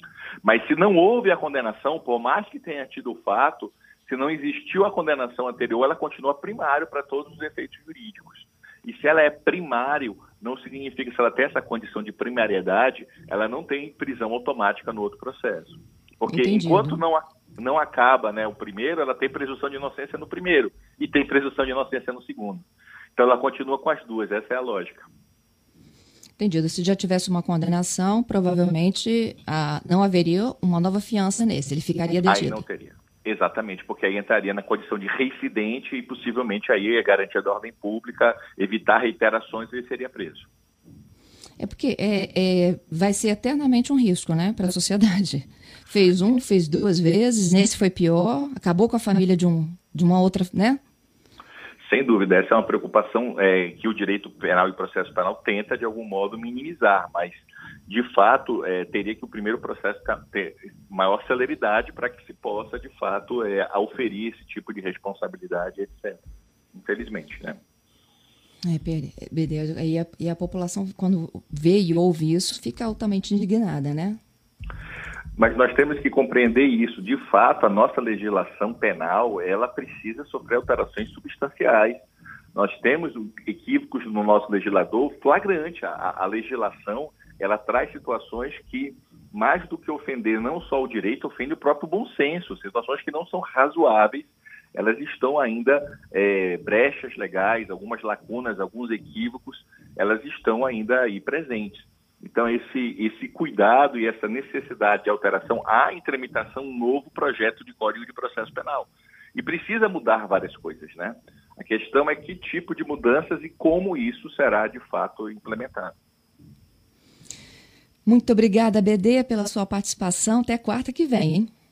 Mas se não houve a condenação, por mais que tenha tido o fato, se não existiu a condenação anterior, ela continua primário para todos os efeitos jurídicos. E se ela é primário, não significa, se ela tem essa condição de primariedade, ela não tem prisão automática no outro processo. Porque Entendido. enquanto não, não acaba né, o primeiro, ela tem presunção de inocência no primeiro e tem presunção de inocência no segundo. Então ela continua com as duas, essa é a lógica. Entendido. Se já tivesse uma condenação, provavelmente ah, não haveria uma nova fiança nesse, ele ficaria detido. Aí não teria. Exatamente, porque aí entraria na condição de reincidente e possivelmente aí a garantia da ordem pública, evitar reiterações, ele seria preso. É porque é, é, vai ser eternamente um risco né, para a sociedade. Fez um, fez duas vezes, nesse foi pior, acabou com a família de, um, de uma outra, né? Sem dúvida, essa é uma preocupação é, que o direito penal e processo penal tenta, de algum modo, minimizar, mas de fato, é, teria que o primeiro processo ter maior celeridade para que se possa, de fato, é, auferir esse tipo de responsabilidade, etc. Infelizmente, né? É, BD, e a, e a população, quando vê e ouve isso, fica altamente indignada, né? Mas nós temos que compreender isso. De fato, a nossa legislação penal, ela precisa sofrer alterações substanciais. Nós temos equívocos no nosso legislador flagrante. A, a legislação ela traz situações que, mais do que ofender não só o direito, ofende o próprio bom senso, situações que não são razoáveis, elas estão ainda é, brechas legais, algumas lacunas, alguns equívocos, elas estão ainda aí presentes. Então, esse, esse cuidado e essa necessidade de alteração, há em tramitação um novo projeto de Código de Processo Penal. E precisa mudar várias coisas, né? A questão é que tipo de mudanças e como isso será de fato implementado. Muito obrigada, BD, pela sua participação. Até quarta que vem, hein?